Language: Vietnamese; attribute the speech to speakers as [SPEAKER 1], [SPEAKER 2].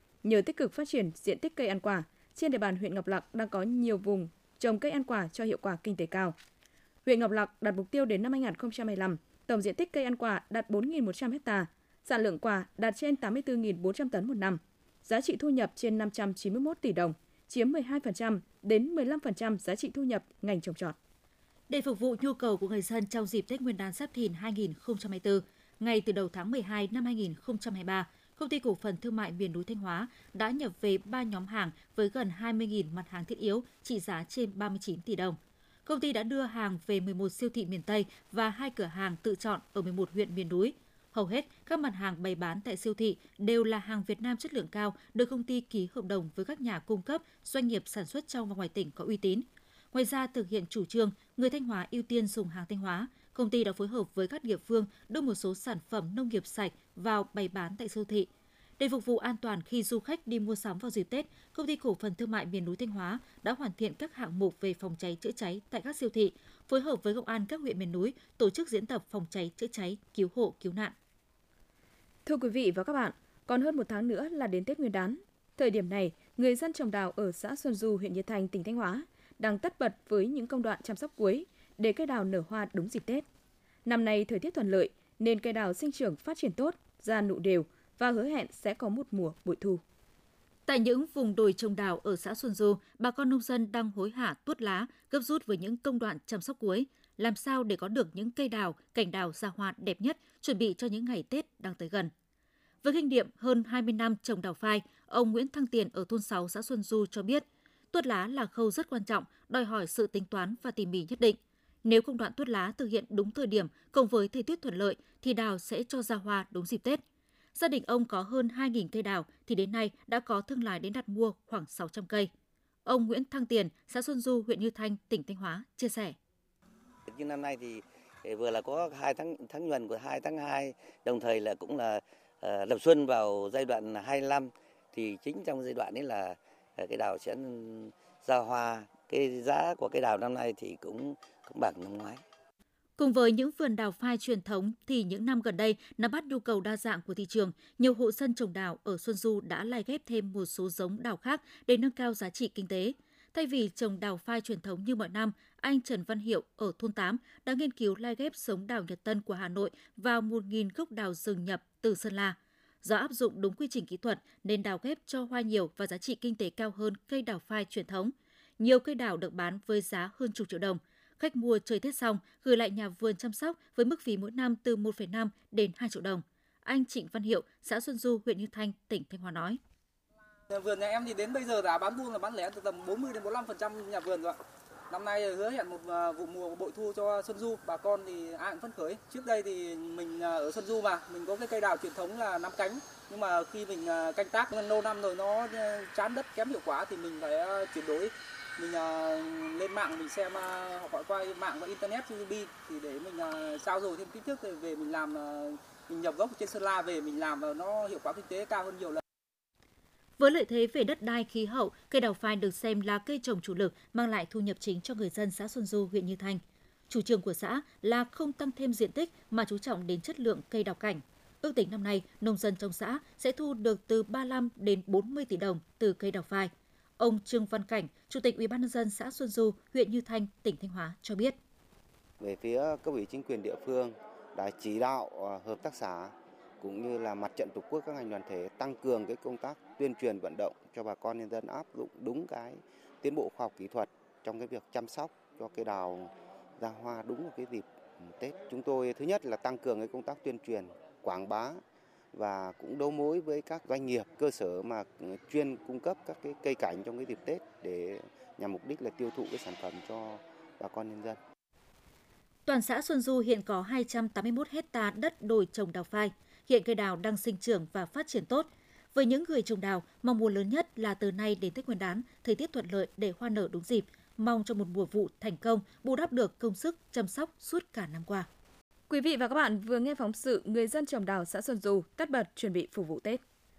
[SPEAKER 1] Nhờ tích cực phát triển diện tích cây ăn quả, trên địa bàn huyện Ngọc Lặc đang có nhiều vùng trồng cây ăn quả cho hiệu quả kinh tế cao. Huyện Ngọc Lặc đặt mục tiêu đến năm 2025, tổng diện tích cây ăn quả đạt 4.100 ha, sản lượng quả đạt trên 84.400 tấn một năm, giá trị thu nhập trên 591 tỷ đồng, chiếm 12% đến 15% giá trị thu nhập ngành trồng trọt.
[SPEAKER 2] Để phục vụ nhu cầu của người dân trong dịp Tết Nguyên đán Giáp Thìn 2024, ngay từ đầu tháng 12 năm 2023, Công ty cổ phần thương mại miền núi Thanh Hóa đã nhập về 3 nhóm hàng với gần 20.000 mặt hàng thiết yếu trị giá trên 39 tỷ đồng. Công ty đã đưa hàng về 11 siêu thị miền Tây và hai cửa hàng tự chọn ở 11 huyện miền núi. Hầu hết các mặt hàng bày bán tại siêu thị đều là hàng Việt Nam chất lượng cao, được công ty ký hợp đồng với các nhà cung cấp, doanh nghiệp sản xuất trong và ngoài tỉnh có uy tín. Ngoài ra, thực hiện chủ trương người Thanh Hóa ưu tiên dùng hàng Thanh Hóa, công ty đã phối hợp với các địa phương đưa một số sản phẩm nông nghiệp sạch vào bày bán tại siêu thị. Để phục vụ an toàn khi du khách đi mua sắm vào dịp Tết, công ty cổ phần thương mại miền núi Thanh Hóa đã hoàn thiện các hạng mục về phòng cháy chữa cháy tại các siêu thị, phối hợp với công an các huyện miền núi tổ chức diễn tập phòng cháy chữa cháy, cứu hộ, cứu nạn.
[SPEAKER 1] Thưa quý vị và các bạn, còn hơn một tháng nữa là đến Tết Nguyên đán. Thời điểm này, người dân trồng đào ở xã Xuân Du, huyện Nhiệt Thành, tỉnh Thanh Hóa đang tất bật với những công đoạn chăm sóc cuối để cây đào nở hoa đúng dịp Tết. Năm nay thời tiết thuận lợi nên cây đào sinh trưởng phát triển tốt, ra nụ đều và hứa hẹn sẽ có một mùa bội thu.
[SPEAKER 2] Tại những vùng đồi trồng đào ở xã Xuân Du, bà con nông dân đang hối hả tuốt lá, gấp rút với những công đoạn chăm sóc cuối, làm sao để có được những cây đào, cảnh đào ra hoa đẹp nhất, chuẩn bị cho những ngày Tết đang tới gần. Với kinh nghiệm hơn 20 năm trồng đào phai, ông Nguyễn Thăng Tiền ở thôn 6 xã Xuân Du cho biết, tuốt lá là khâu rất quan trọng, đòi hỏi sự tính toán và tỉ mỉ nhất định. Nếu công đoạn tuốt lá thực hiện đúng thời điểm cùng với thời tiết thuận lợi thì đào sẽ cho ra hoa đúng dịp Tết. Gia đình ông có hơn 2.000 cây đào thì đến nay đã có thương lái đến đặt mua khoảng 600 cây. Ông Nguyễn Thăng Tiền, xã Xuân Du, huyện Như Thanh, tỉnh Thanh Hóa chia sẻ.
[SPEAKER 3] như năm nay thì ờ, vừa là có hai tháng tháng nhuần của 2 tháng 2, đồng thời là cũng là ờ, uh, lập xuân vào giai đoạn 25 thì chính trong giai đoạn ấy là uh, cái đào sẽ ra hoa. Cái giá của cây đào năm nay thì cũng cũng bằng năm ngoái.
[SPEAKER 2] Cùng với những vườn đào phai truyền thống thì những năm gần đây nắm bắt nhu cầu đa dạng của thị trường, nhiều hộ dân trồng đào ở Xuân Du đã lai ghép thêm một số giống đào khác để nâng cao giá trị kinh tế. Thay vì trồng đào phai truyền thống như mọi năm, anh Trần Văn Hiệu ở thôn 8 đã nghiên cứu lai ghép giống đào Nhật Tân của Hà Nội vào 1.000 gốc đào rừng nhập từ Sơn La. Do áp dụng đúng quy trình kỹ thuật nên đào ghép cho hoa nhiều và giá trị kinh tế cao hơn cây đào phai truyền thống. Nhiều cây đào được bán với giá hơn chục triệu đồng – khách mua chơi Tết xong gửi lại nhà vườn chăm sóc với mức phí mỗi năm từ 1,5 đến 2 triệu đồng. Anh Trịnh Văn Hiệu, xã Xuân Du, huyện Như Thanh, tỉnh Thanh Hóa nói.
[SPEAKER 4] Nhà vườn nhà em thì đến bây giờ đã bán buôn là bán lẻ từ tầm 40 đến 45% nhà vườn rồi Năm nay hứa hẹn một à, vụ mùa bội thu cho Xuân Du, bà con thì ai cũng phấn khởi. Trước đây thì mình à, ở Xuân Du mà, mình có cái cây đào truyền thống là năm cánh. Nhưng mà khi mình à, canh tác lâu năm rồi nó chán đất kém hiệu quả thì mình phải chuyển đổi mình lên mạng mình xem uh, gọi qua mạng và internet YouTube thì để mình uh, trao dồi thêm kiến thức về mình làm uh, mình nhập gốc trên Sơn La về mình làm và nó hiệu quả kinh tế cao hơn nhiều lần.
[SPEAKER 2] Với lợi thế về đất đai khí hậu, cây đào phai được xem là cây trồng chủ lực mang lại thu nhập chính cho người dân xã Xuân Du, huyện Như Thanh. Chủ trương của xã là không tăng thêm diện tích mà chú trọng đến chất lượng cây đào cảnh. Ước tính năm nay, nông dân trong xã sẽ thu được từ 35 đến 40 tỷ đồng từ cây đào phai. Ông Trương Văn Cảnh, Chủ tịch Ủy ban nhân dân xã Xuân Du, huyện Như Thanh, tỉnh Thanh Hóa cho biết.
[SPEAKER 5] Về phía cấp ủy chính quyền địa phương đã chỉ đạo à, hợp tác xã cũng như là mặt trận tổ quốc các ngành đoàn thể tăng cường cái công tác tuyên truyền vận động cho bà con nhân dân áp dụng đúng cái tiến bộ khoa học kỹ thuật trong cái việc chăm sóc cho cây đào ra hoa đúng vào cái dịp Tết. Chúng tôi thứ nhất là tăng cường cái công tác tuyên truyền, quảng bá và cũng đấu mối với các doanh nghiệp cơ sở mà chuyên cung cấp các cái cây cảnh trong cái dịp Tết để nhằm mục đích là tiêu thụ cái sản phẩm cho bà con nhân dân.
[SPEAKER 2] Toàn xã Xuân Du hiện có 281 hecta đất đồi trồng đào phai. Hiện cây đào đang sinh trưởng và phát triển tốt. Với những người trồng đào, mong muốn lớn nhất là từ nay đến Tết Nguyên đán, thời tiết thuận lợi để hoa nở đúng dịp, mong cho một mùa vụ thành công, bù đắp được công sức chăm sóc suốt cả năm qua.
[SPEAKER 1] Quý vị và các bạn vừa nghe phóng sự người dân trồng đào xã Xuân Du tất bật chuẩn bị phục vụ Tết.